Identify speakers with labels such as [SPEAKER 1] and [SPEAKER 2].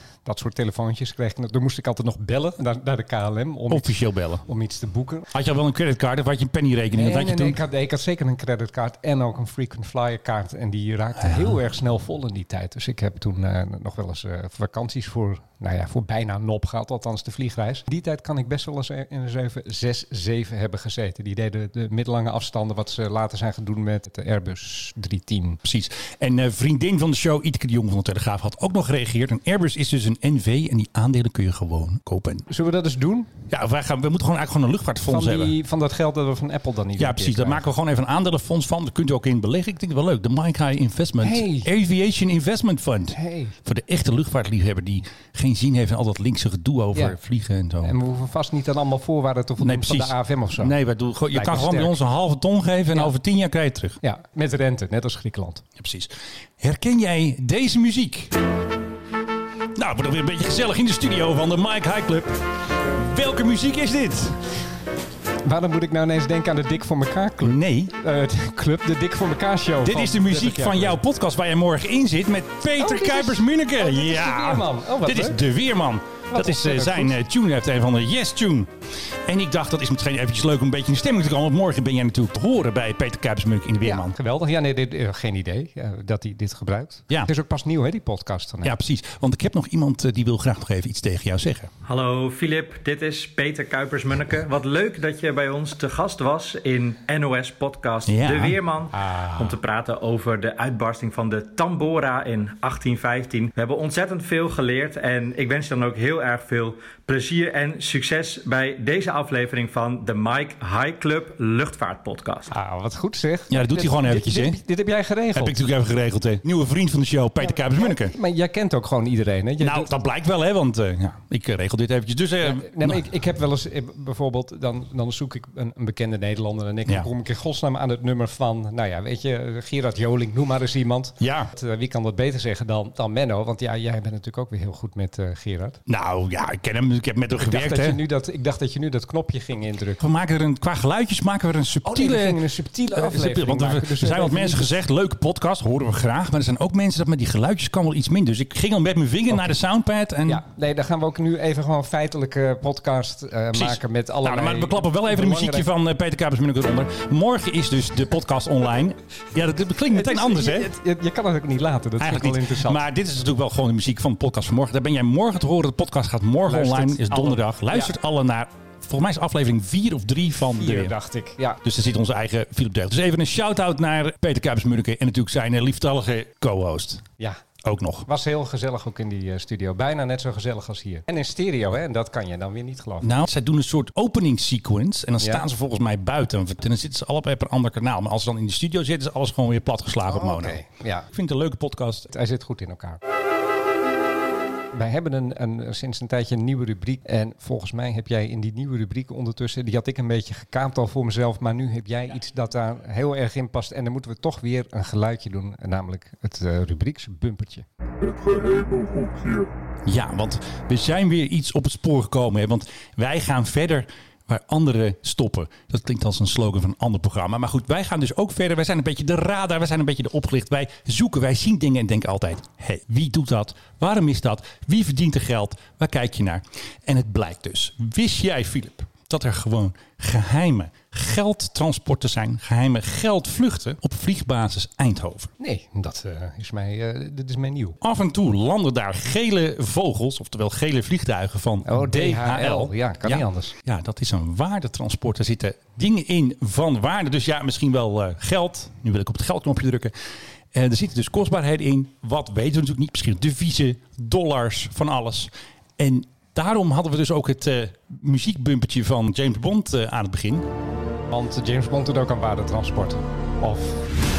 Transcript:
[SPEAKER 1] Dat soort telefoontjes kreeg ik. Dan moest ik altijd nog bellen naar, naar de KLM om, iets,
[SPEAKER 2] officieel bellen.
[SPEAKER 1] om iets te boeken.
[SPEAKER 2] Had je al wel een creditcard of had je een pennyrekening?
[SPEAKER 1] Nee,
[SPEAKER 2] Wat had
[SPEAKER 1] nee,
[SPEAKER 2] je
[SPEAKER 1] nee,
[SPEAKER 2] toen?
[SPEAKER 1] ik, had, nee, ik had zeker een creditcard en ook een frequent flyer kaart. En die raakte
[SPEAKER 2] Ah.
[SPEAKER 1] heel erg snel vol in die tijd. Dus ik heb toen eh, nog wel eens eh, vakanties voor, nou ja, voor bijna nop gehad. Althans de vliegreis. Die tijd kan ik best wel eens in een 767 hebben gezeten. Die deden de middellange afstanden wat ze later zijn gaan doen met de Airbus 310.
[SPEAKER 2] Precies. En eh, vriendin van de show, Ietke de Jong van de Telegraaf, had ook nog gereageerd. Een Airbus is dus een NV en die aandelen kun je gewoon kopen.
[SPEAKER 1] Zullen we dat eens doen?
[SPEAKER 2] Ja, wij gaan, we moeten gewoon eigenlijk gewoon een
[SPEAKER 1] Van,
[SPEAKER 2] luchtvaartfonds hebben.
[SPEAKER 1] die, van dat geld dat we van Apple dan niet
[SPEAKER 2] Ja, precies. Daar maken we gewoon even een aandelenfonds van. Daar kunt u ook in beleggen. Ik denk wel leuk. De Mike High Investment
[SPEAKER 1] Hey.
[SPEAKER 2] Aviation Investment Fund.
[SPEAKER 1] Hey.
[SPEAKER 2] Voor de echte luchtvaartliefhebber die geen zin heeft in al dat linkse gedoe over
[SPEAKER 1] Ja.
[SPEAKER 2] vliegen en zo.
[SPEAKER 1] En we hoeven vast niet aan allemaal voorwaarden te voldoen van de AFM of zo.
[SPEAKER 2] Nee, wij doen, gewoon- je
[SPEAKER 1] Lijkt
[SPEAKER 2] kan
[SPEAKER 1] me
[SPEAKER 2] gewoon bij
[SPEAKER 1] sterk.
[SPEAKER 2] ons een halve ton geven en
[SPEAKER 1] Ja.
[SPEAKER 2] over tien jaar krijg je het terug.
[SPEAKER 1] Ja, met rente, net als Griekenland.
[SPEAKER 2] Ja, precies. Herken jij deze muziek? Nou, het wordt weer een beetje gezellig in de studio van de Mike High Club. Welke muziek is dit?
[SPEAKER 1] Waarom moet ik nou ineens denken aan de Dik voor elkaar club?
[SPEAKER 2] Nee,
[SPEAKER 1] Eh, de club, de Dik voor elkaar show.
[SPEAKER 2] dit
[SPEAKER 1] van
[SPEAKER 2] is de muziek
[SPEAKER 1] 30 jaar
[SPEAKER 2] van jouw
[SPEAKER 1] geleden.
[SPEAKER 2] podcast waar jij morgen in zit met
[SPEAKER 1] Oh,
[SPEAKER 2] Peter
[SPEAKER 1] dit is-
[SPEAKER 2] Kuipers-Munneke.
[SPEAKER 1] oh, dit is de
[SPEAKER 2] ja,
[SPEAKER 1] Weerman. Oh, wat
[SPEAKER 2] dit is
[SPEAKER 1] leuk.
[SPEAKER 2] de Weerman. dat is eh,
[SPEAKER 1] ontzettend
[SPEAKER 2] zijn
[SPEAKER 1] goed.
[SPEAKER 2] eh, tune, hij heeft een van de Yes-tune. En ik dacht, dat is misschien eventjes leuk om een beetje in stemming te komen. Want morgen ben jij natuurlijk te horen bij Peter Kuipers-Munneke in de Weerman.
[SPEAKER 1] Ja, geweldig. Ja, nee, dit, eh, geen idee eh, dat hij dit gebruikt.
[SPEAKER 2] Ja.
[SPEAKER 1] Het is ook pas nieuw, hè, die podcast. Van hem.
[SPEAKER 2] Ja, precies. Want ik heb nog iemand eh, die wil graag nog even iets tegen jou zeggen.
[SPEAKER 3] Hallo Filip, dit is Peter Kuipers-Munneke. Wat leuk dat je bij ons te gast was in NOS Podcast
[SPEAKER 2] Ja.
[SPEAKER 3] De Weerman. Om te praten over de uitbarsting van de Tambora in 1815. We hebben ontzettend veel geleerd en ik wens je dan ook heel erg veel plezier en succes bij deze aflevering van de Mike High Club Luchtvaart Podcast.
[SPEAKER 1] Ah, wat goed zeg.
[SPEAKER 2] Ja, dat doet hij gewoon
[SPEAKER 1] dit-
[SPEAKER 2] eventjes,
[SPEAKER 1] dit-
[SPEAKER 2] hè?
[SPEAKER 1] Dit, dit heb jij geregeld.
[SPEAKER 2] Heb ik natuurlijk even geregeld, hè. Nieuwe vriend van de show, Peter Kuipers-Munneke.
[SPEAKER 1] Maar jij kent ook gewoon iedereen, hè? Jij
[SPEAKER 2] Nou,
[SPEAKER 1] doet-
[SPEAKER 2] dat blijkt wel, hè, want eh, ja, ik eh, regel dit eventjes. Dus eh,
[SPEAKER 1] Nee, maar
[SPEAKER 2] nou,
[SPEAKER 1] ik, ik heb wel eens eh, bijvoorbeeld, dan, dan zoek ik een, een bekende Nederlander en ik
[SPEAKER 2] Ja.
[SPEAKER 1] kom ik in godsnaam aan het nummer van, nou ja, weet je, Gerard Joling, noem maar eens iemand.
[SPEAKER 2] ja.
[SPEAKER 1] Eh, Wie kan dat beter zeggen dan, dan Menno? Want ja, jij bent natuurlijk ook weer heel goed met eh, Gerard.
[SPEAKER 2] nou ja, ik ken hem, ik heb met hem
[SPEAKER 1] Ik dacht,
[SPEAKER 2] gewerkt,
[SPEAKER 1] dat
[SPEAKER 2] hè.
[SPEAKER 1] je nu dat, ik dacht dat je nu dat knopje ging indrukken.
[SPEAKER 2] We maken er een, qua geluidjes maken we er een subtiele...
[SPEAKER 1] Oh, we gingen een subtiele
[SPEAKER 2] eh,
[SPEAKER 1] aflevering
[SPEAKER 2] want er-
[SPEAKER 1] maken,
[SPEAKER 2] er
[SPEAKER 1] dus we
[SPEAKER 2] zijn wat
[SPEAKER 1] weten
[SPEAKER 2] mensen
[SPEAKER 1] niet-
[SPEAKER 2] gezegd, leuke podcast, horen we graag. Maar er zijn ook mensen dat met die geluidjes kan wel iets minder. Dus ik ging al met mijn vinger naar de soundpad. En,
[SPEAKER 1] Ja, nee, dan gaan we ook nu even gewoon een feitelijke podcast eh,
[SPEAKER 2] Precies.
[SPEAKER 1] maken met
[SPEAKER 2] Nou,
[SPEAKER 1] allerlei...
[SPEAKER 2] maar we klappen wel even een
[SPEAKER 1] belangrijke-
[SPEAKER 2] muziekje van eh, Peter Kuipers Munneke eronder. Morgen is dus de podcast online. Ja, dat, dat klinkt
[SPEAKER 1] Het
[SPEAKER 2] meteen
[SPEAKER 1] is-
[SPEAKER 2] anders,
[SPEAKER 1] je-
[SPEAKER 2] hè?
[SPEAKER 1] het- Je, je kan het ook niet laten, dat vind ik wel
[SPEAKER 2] Eigenlijk niet.
[SPEAKER 1] interessant.
[SPEAKER 2] Maar dit is natuurlijk wel gewoon de muziek van de podcast van morgen. Daar ben jij morgen te horen. De podcast gaat morgen
[SPEAKER 1] Luistert
[SPEAKER 2] online. Is
[SPEAKER 1] alle-
[SPEAKER 2] donderdag. Luistert alle naar. Volgens mij is aflevering 4 of 3 van de.
[SPEAKER 1] Hier, dacht ik, ja.
[SPEAKER 2] Dus daar zit onze eigen Philip Deugd. Dus even een shout-out naar Peter Kuipers-Munneke en natuurlijk zijn eh, lieftallige co-host.
[SPEAKER 1] ja.
[SPEAKER 2] Ook nog.
[SPEAKER 1] Was heel gezellig ook in die eh, studio. Bijna net zo gezellig als hier. En in stereo, hè? En dat kan je dan weer niet geloven.
[SPEAKER 2] Nou, zij doen een soort opening sequence. En dan
[SPEAKER 1] Ja.
[SPEAKER 2] staan ze volgens mij buiten. En dan zitten ze allebei op een ander kanaal. Maar als ze dan in de studio zitten, is alles gewoon weer platgeslagen op mono.
[SPEAKER 1] Oh, Oké, Ja,
[SPEAKER 2] Ik vind het een leuke podcast.
[SPEAKER 1] Hij zit goed in elkaar. Wij hebben een, een, sinds een tijdje een nieuwe rubriek. En volgens mij heb jij in die nieuwe rubriek ondertussen... die had ik een beetje gekaapt al voor mezelf. Maar nu heb jij iets dat daar heel erg in past. En dan moeten we toch weer een geluidje doen. en Namelijk het eh, rubrieksbumpertje.
[SPEAKER 2] Ja, want we zijn weer iets op het spoor gekomen. Hè? Want wij gaan verder waar anderen stoppen. Dat klinkt als een slogan van een ander programma. Maar goed, wij gaan dus ook verder. Wij zijn een beetje de radar. Wij zijn een beetje de opgelicht. Wij zoeken, wij zien dingen en denken altijd... hé, hey, wie doet dat? Waarom is dat? Wie verdient er geld? Waar kijk je naar? En het blijkt dus. Wist jij, Filip, dat er gewoon geheime geldtransporten zijn... geheime geldvluchten op vliegbasis Eindhoven?
[SPEAKER 1] Nee, dat eh, is mij, eh, dit is mij nieuw.
[SPEAKER 2] Af en toe landen daar gele vogels, oftewel gele vliegtuigen van
[SPEAKER 1] Oh,
[SPEAKER 2] DHL.
[SPEAKER 1] DHL. Ja, kan niet anders.
[SPEAKER 2] Ja, dat is een waardetransport. Daar zitten dingen in van waarde. Dus ja, misschien wel eh, geld. Nu wil ik op het geldknopje drukken. Eh, er zitten dus kostbaarheden in. Wat weten we natuurlijk niet. Misschien deviezen, dollars, van alles. En daarom hadden we dus ook het eh muziekbumpertje van James Bond eh, aan het begin.
[SPEAKER 1] Want James Bond doet ook aan waardetransport. Of